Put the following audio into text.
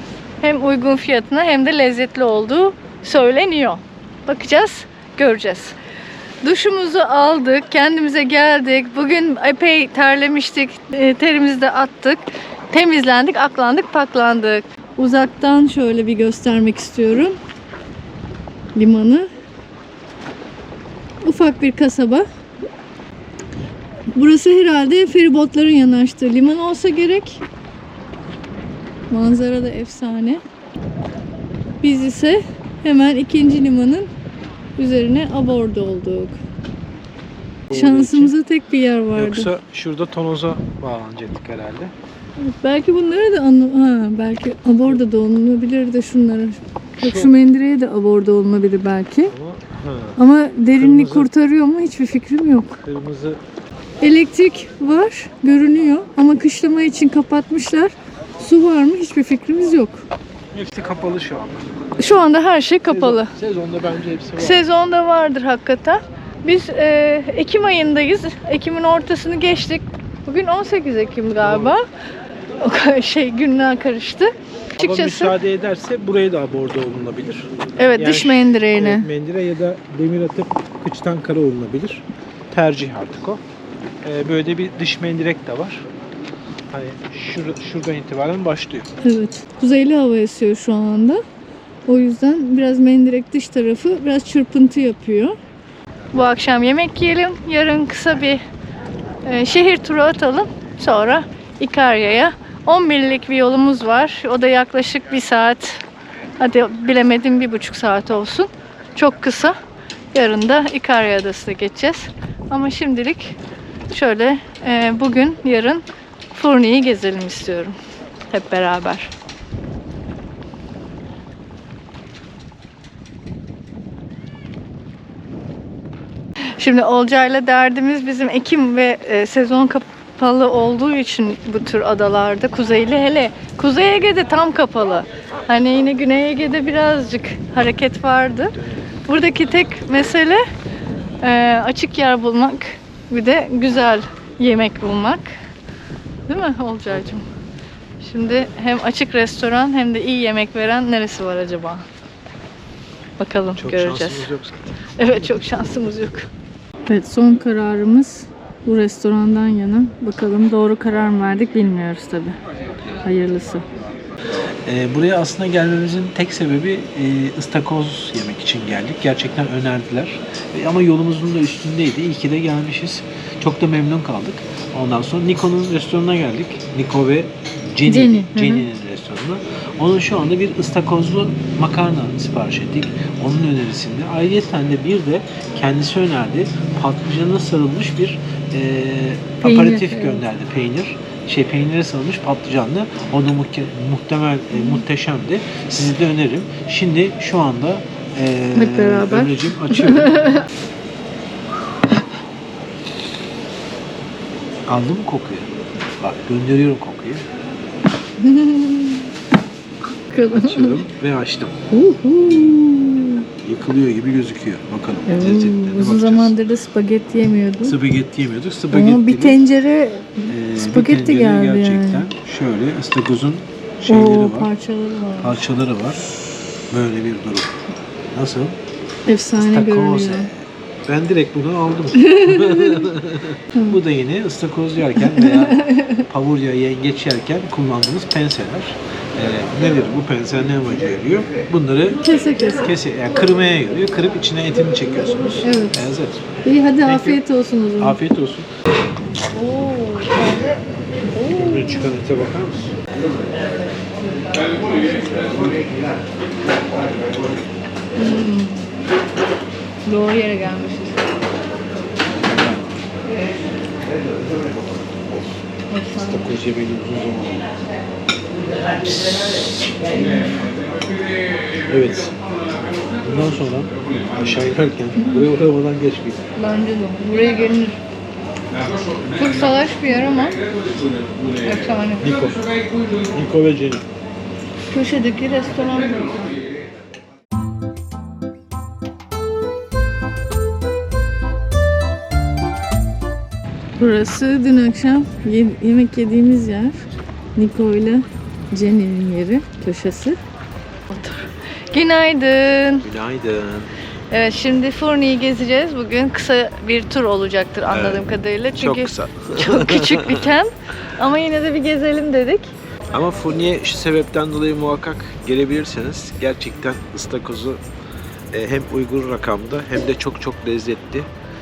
Hem uygun fiyatına hem de lezzetli olduğu söyleniyor. Bakacağız, göreceğiz. Duşumuzu aldık, kendimize geldik. Bugün epey terlemiştik, e, terimizi de attık. Temizlendik, aklandık, paklandık. Uzaktan şöyle bir göstermek istiyorum. Limanı. Ufak bir kasaba. Burası herhalde feribotların yanaştığı liman olsa gerek. Manzara da efsane. Biz ise hemen ikinci limanın üzerine aborda olduk. Şansımıza tek bir yer vardı. Yoksa şurada tonoza bağlanacaktık herhalde. Belki bunları da anlam ha belki aborda da olunabilir de şunlara. Yok Şu- şu mendireye de aborda olunabilir belki. Ama ha, Ama derinlik Kırmızı. kurtarıyor mu hiçbir fikrim yok. kırmızı Elektrik var, görünüyor ama kışlama için kapatmışlar. Su var mı hiçbir fikrimiz yok. hepsi kapalı şu an. Şu anda her şey kapalı. Sezon- sezonda bence hepsi var. Sezonda vardır hakikaten. Biz e, Ekim ayındayız. Ekim'in ortasını geçtik. Bugün 18 Ekim galiba. O kadar şey günler karıştı. Açıkçası müsaade ederse burayı da aborda olunabilir. evet Yani dış mendireğine. Evet, mendire ya da demir atıp kıçtan kara olunabilir. Tercih artık o. Ee, böyle de bir dış mendirek de var. Hani şur- şuradan itibaren başlıyor. Evet. Kuzeyli hava esiyor şu anda. O yüzden biraz mendirek dış tarafı biraz çırpıntı yapıyor. Bu akşam yemek yiyelim. Yarın kısa bir e, şehir turu atalım. Sonra İkarya'ya 11'lik bir yolumuz var. O da yaklaşık bir saat. Hadi bilemedim bir buçuk saat olsun. Çok kısa. Yarın da İkarya Adası'na geçeceğiz. Ama şimdilik şöyle e, bugün yarın Furni'yi gezelim istiyorum. Hep beraber. Şimdi Olcay'la derdimiz bizim Ekim ve e, sezon kapalı olduğu için bu tür adalarda kuzeyli hele Kuzey Ege'de tam kapalı. Hani yine Güney Ege'de birazcık hareket vardı. Buradaki tek mesele e, açık yer bulmak bir de güzel yemek bulmak. Değil mi Olcay'cığım? Şimdi hem açık restoran hem de iyi yemek veren neresi var acaba? Bakalım Çok göreceğiz. şansımız yok zaten. Evet çok şansımız yok. Evet son kararımız bu restorandan yana. Bakalım doğru karar mı verdik bilmiyoruz tabi. Hayırlısı. Ee, buraya aslında gelmemizin tek sebebi e, ıstakoz yemek için geldik. Gerçekten önerdiler. Ama yolumuzun da üstündeydi. İyi ki de gelmişiz. Çok da memnun kaldık. Ondan sonra Niko'nun restoranına geldik. Niko ve Jenny, Jenny. Jenny'nin restoranına. Onun şu anda bir ıstakozlu makarna sipariş ettik. Onun önerisinde. Ayrıca de bir de kendisi önerdi. Patlıcana sarılmış bir e, Peynir, aperatif evet. gönderdi. Peynir şey peynire sarılmış patlıcanlı. O da muhtemel e, muhteşemdi. Sizi de öneririm. Şimdi şu anda e, Hep beraber. Ömreciğim açıyorum. Aldın mı kokuyu? Bak gönderiyorum kokuyu. Açıyorum ve açtım. Yıkılıyor gibi gözüküyor. Bakalım. Oo, lezzetlerine uzun bakacağız. zamandır da spagetti yemiyordum. Spagetti yemiyorduk. Spagetti Ama bir tencere bir spagetti geldi gerçekten. yani. Şöyle ıstakozun şeyleri o var. parçaları var. Parçaları var. Böyle bir durum. Nasıl? Efsane Istakoz. görünüyor. Ben direkt bunu aldım. Bu da yine ıstakoz yerken veya pavurya, yengeç yerken kullandığımız penseler. Ee, nedir bu pense ne amaca yarıyor? Bunları Kese kese. kese, yani kırmaya yarıyor. Kırıp içine etini çekiyorsunuz. Evet. Beyaz et. İyi hadi you. afiyet olsun o zaman. Afiyet olsun. Böyle çıkan ete bakar mısın? Doğru yere gelmişiz. Efsane. Istakoz yemeğini uzun zaman. Evet. Bundan sonra aşağı inerken buraya uğramadan geçmeyin. Bence de. Buraya gelinir. Çok salaş bir yer ama efsane. Niko. Niko ve Jenny. Köşedeki restoran. Burası dün akşam ye- yemek yediğimiz yer. Niko ile Jenny'nin yeri, köşesi. Otur. Günaydın. Günaydın. Evet şimdi Furni'yi gezeceğiz. Bugün kısa bir tur olacaktır anladığım Evet. kadarıyla. Çünkü Çok kısa. çok küçük bir kent. Ama yine de bir gezelim dedik. Ama Furniye şu sebepten dolayı muhakkak gelebilirseniz gerçekten ıstakozu e, hem uygun rakamda hem de çok çok lezzetli.